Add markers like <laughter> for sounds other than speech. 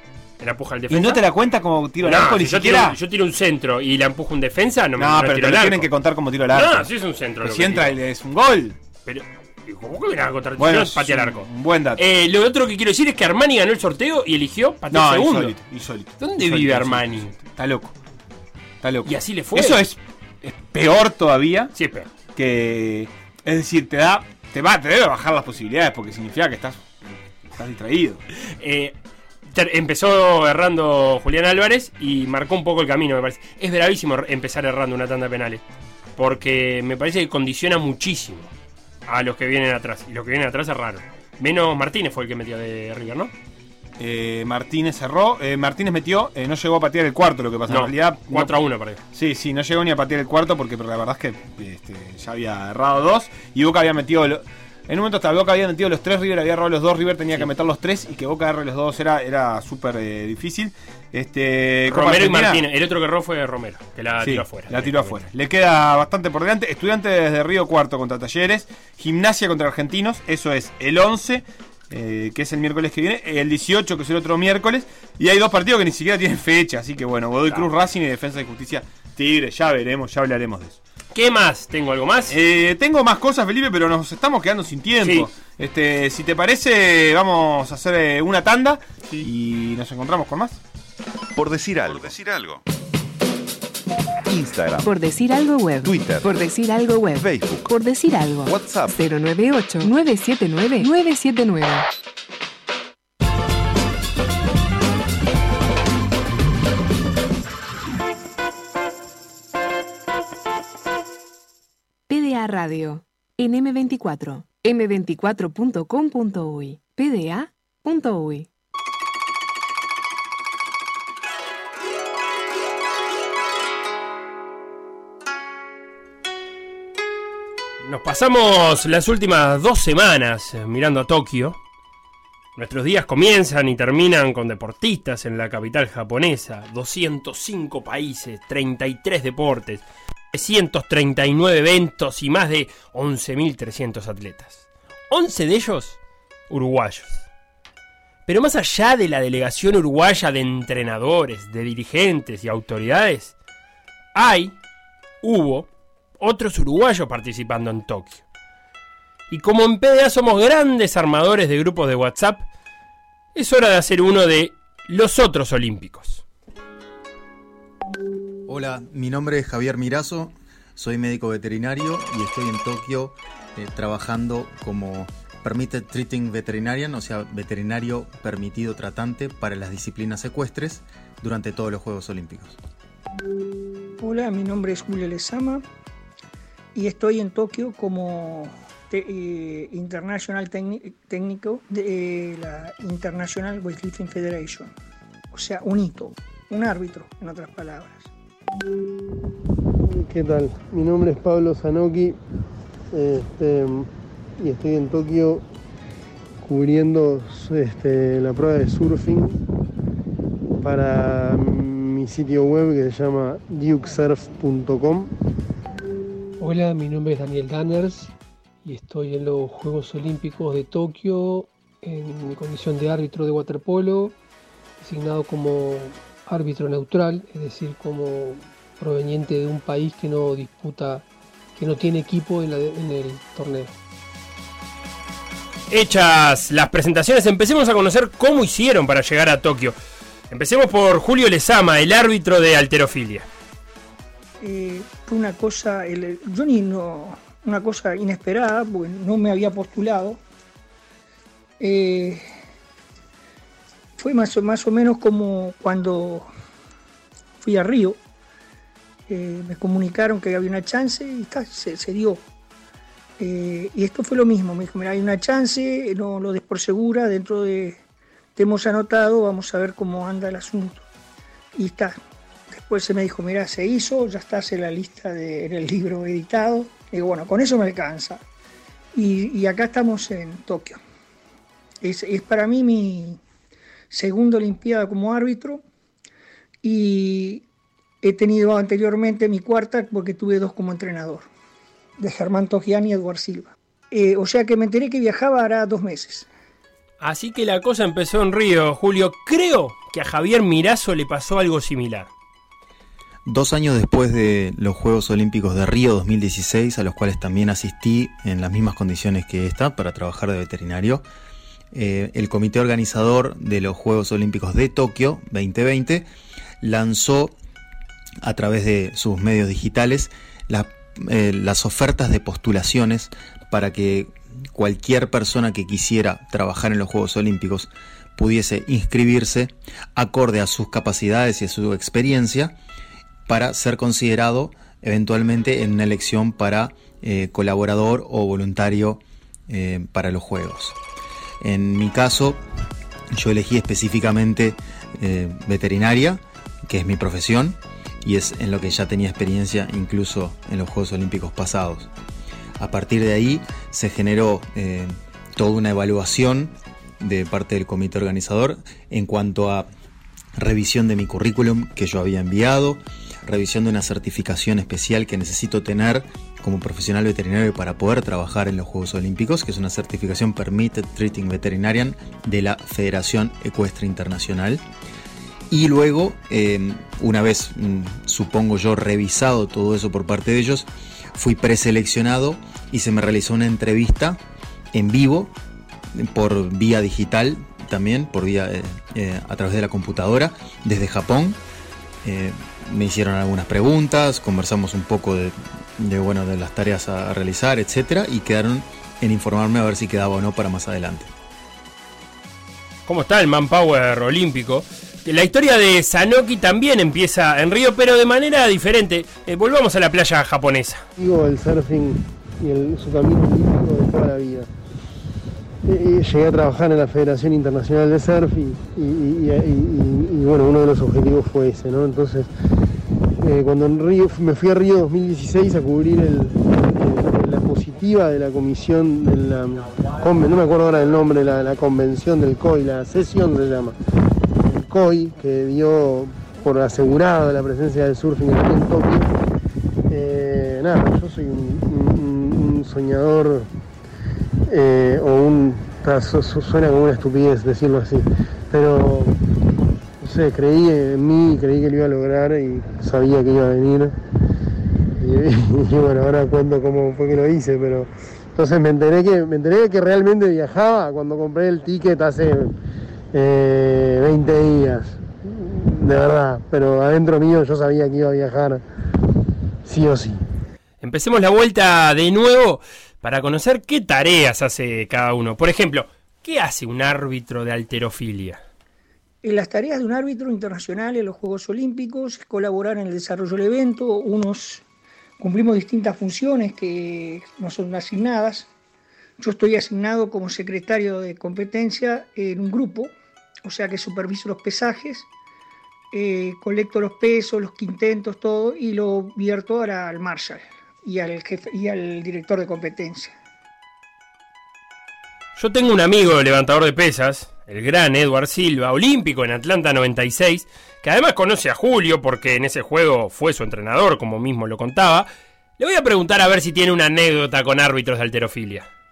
¿La empuja al ¿Y defensa? no te la cuenta como tiro al No, arco si ni yo, siquiera? tiro, yo tiro un centro y la empujo un defensa, no me no, no pero tiro te al lo arco. tienen que contar como tiro al arco. No, sí es un centro. Pero lo si que entra, tiro. es un gol. Pero, ¿cómo que me la hago contra Bueno, bueno, es patear un arco? buen dato. Eh, lo otro que quiero decir es que Armani ganó el sorteo y eligió patear No, segundo. insólito, insólito. ¿Dónde Insólito, vive insólito, Armani? insólito. Está loco. Está loco. Y así le fue. Eso es, es peor todavía Sí, pero. que. Es decir, te da. Te va, te debe bajar las posibilidades porque significa que estás. Estás distraído. Eh, ter- empezó errando Julián Álvarez y marcó un poco el camino, me parece. Es bravísimo er- empezar errando una tanda de penales. Porque me parece que condiciona muchísimo a los que vienen atrás. Y los que vienen atrás erraron. Menos Martínez fue el que metió de River, ¿no? Eh, Martínez cerró. eh, Martínez metió. eh, no llegó a patear el cuarto, lo que pasa. No, en realidad. 4 a no- 1, parece. Sí, sí, no llegó ni a patear el cuarto porque la verdad es que este, ya había errado dos y Boca había metido. lo- en un momento hasta Boca había metido los tres, River había errado los dos, River tenía que meter los tres y que Boca erre los dos era, era súper eh, difícil. Este, Copa Romero y Argentina, Martínez. El otro que erró fue Romero, que la sí, tiró afuera. La tiró afuera. Le queda bastante por delante. Estudiantes de Río Cuarto contra Talleres, Gimnasia contra Argentinos, eso es el 11. eh, que es el miércoles que viene, el 18 que es el otro miércoles, y hay dos partidos que ni siquiera tienen fecha, así que bueno, Godoy Claro. Cruz, Racing y Defensa de Justicia Tigre, ya veremos, ya hablaremos de eso. ¿Qué más? ¿Tengo algo más? Eh, tengo más cosas, Felipe, pero nos estamos quedando sin tiempo. Sí. Este, si te parece, vamos a hacer eh, una tanda y nos encontramos con más. Por decir algo. Instagram. Por decir algo web. Twitter. Por decir algo web. Facebook. Por decir algo. WhatsApp. 098-979-979. PDA Radio. En M24. m24.com.uy. PDA.uy. Nos pasamos las últimas dos semanas eh, mirando a Tokio. Nuestros días comienzan y terminan con deportistas en la capital japonesa. 205 países, 33 deportes, 339 eventos y más de 11.300 atletas. 11 de ellos uruguayos. Pero más allá de la delegación uruguaya de entrenadores, de dirigentes y autoridades, hay, hubo, otros uruguayos participando en Tokio. Y como en PDA somos grandes armadores de grupos de WhatsApp, es hora de hacer uno de los otros olímpicos. Hola, mi nombre es Javier Mirazo, soy médico veterinario y estoy en Tokio eh, trabajando como Permitted Treating Veterinarian, o sea, veterinario permitido tratante para las disciplinas ecuestres durante todos los Juegos Olímpicos. Hola, mi nombre es Julio Lezama y estoy en Tokio como te- eh, International Techni- Técnico de eh, la International Weightlifting Federation. O sea, un hito, un árbitro, en otras palabras. ¿Qué tal? Mi nombre es Pablo Zanoki este, y estoy en Tokio cubriendo este, la prueba de surfing para mi sitio web que se llama dukesurf.com. Hola, mi nombre es Daniel Danners y estoy en los Juegos Olímpicos de Tokio en mi condición de árbitro de waterpolo, designado como árbitro neutral, es decir, como proveniente de un país que no disputa, que no tiene equipo en, la- en el torneo. Hechas las presentaciones, empecemos a conocer cómo hicieron para llegar a Tokio. Empecemos por Julio Lezama, el árbitro de alterofilia. eh, fue una cosa, el- el- yo ni no, una cosa inesperada, porque no me había postulado. Eh, fue más o, más o menos como cuando fui a Río, eh, me comunicaron que había una chance y ta, se, se dio. Eh, y esto fue lo mismo, me dijo, mira, hay una chance, no lo des por segura, dentro de, te hemos anotado, vamos a ver cómo anda el asunto. Y está, Después se me dijo, mira, se hizo, ya estás en la lista, de, en el libro editado. Y digo, bueno, con eso me alcanza. Y, y acá estamos en Tokio. Es, es para mí mi segunda Olimpiada como árbitro y he tenido anteriormente mi cuarta porque tuve dos como entrenador, de Germán Togiani y Eduard Silva. Eh, o sea que me enteré que viajaba hará dos meses. Así que la cosa empezó en Río, Julio. Creo que a Javier Mirazo le pasó algo similar. Dos años después de los Juegos Olímpicos de Río 2016, a los cuales también asistí en las mismas condiciones que esta para trabajar de veterinario, eh, el comité organizador de los Juegos Olímpicos de Tokio 2020 lanzó a través de sus medios digitales la eh, las ofertas de postulaciones para que cualquier persona que quisiera trabajar en los Juegos Olímpicos pudiese inscribirse acorde a sus capacidades y a su experiencia para ser considerado eventualmente en una elección para eh, colaborador o voluntario eh, para los Juegos. En mi caso, yo elegí específicamente eh, veterinaria, que es mi profesión, y es en lo que ya tenía experiencia incluso en los Juegos Olímpicos pasados. A partir de ahí se generó eh, toda una evaluación de parte del comité organizador en cuanto a revisión de mi currículum que yo había enviado, revisión de una certificación especial que necesito tener como profesional veterinario para poder trabajar en los Juegos Olímpicos, que es una certificación Permitted Treating Veterinarian de la Federación Ecuestre Internacional. Y luego, eh, una vez, mm, supongo yo, revisado todo eso por parte de ellos, fui preseleccionado y se me realizó una entrevista en vivo, por vía digital también, por vía eh, eh, a través de la computadora, desde Japón. Eh, me hicieron algunas preguntas, conversamos un poco de, de, bueno, de las tareas a realizar, etcétera, y quedaron en informarme a ver si quedaba o no para más adelante. ¿Cómo está el manpower olímpico? La historia de Sanoki también empieza en Río, pero de manera diferente. Eh, volvamos a la playa japonesa. Digo, el surfing y el- su camino olímpico de toda la vida. Eh, eh, Llegué a trabajar en la Federación Internacional de Surf y, y- y- y- y- y, bueno, uno de los objetivos fue ese, ¿no? Entonces, eh, cuando en Río, me fui a Río 2016 a cubrir el- el- la positiva de la comisión, de la, conven- no me acuerdo ahora el nombre, la, la convención del COI, la sesión se llama, el COI, que dio por asegurada la presencia del surfing aquí en Tokio. Eh, nada, yo soy un, un- un- un soñador eh, o un. ta, su- su- suena como una estupidez decirlo así, pero no sé, creí en mí, creí que lo iba a lograr y sabía que iba a venir. Y, <laughs> y bueno, ahora cuento cómo fue que lo hice, pero entonces me enteré que me enteré que realmente viajaba cuando compré el ticket hace eh, 20 días, de verdad, pero adentro mío yo sabía que iba a viajar sí o sí. Empecemos la vuelta de nuevo para conocer qué tareas hace cada uno. Por ejemplo, ¿qué hace un árbitro de alterofilia? Y las tareas de un árbitro internacional en los Juegos Olímpicos es colaborar en el desarrollo del evento. Unos cumplimos distintas funciones que nos son asignadas. Yo estoy asignado como secretario de competencia en un grupo, o sea que superviso los pesajes, eh, colecto los pesos, los quintentos, todo, y lo vierto ahora al marshal y al, jefe, y al director de competencia. Yo tengo un amigo levantador de pesas, el gran Edward Silva, olímpico en Atlanta 96, que además conoce a Julio porque en ese juego fue su entrenador, como mismo lo contaba. Le voy a preguntar a ver si tiene una anécdota con árbitros de alterofilia.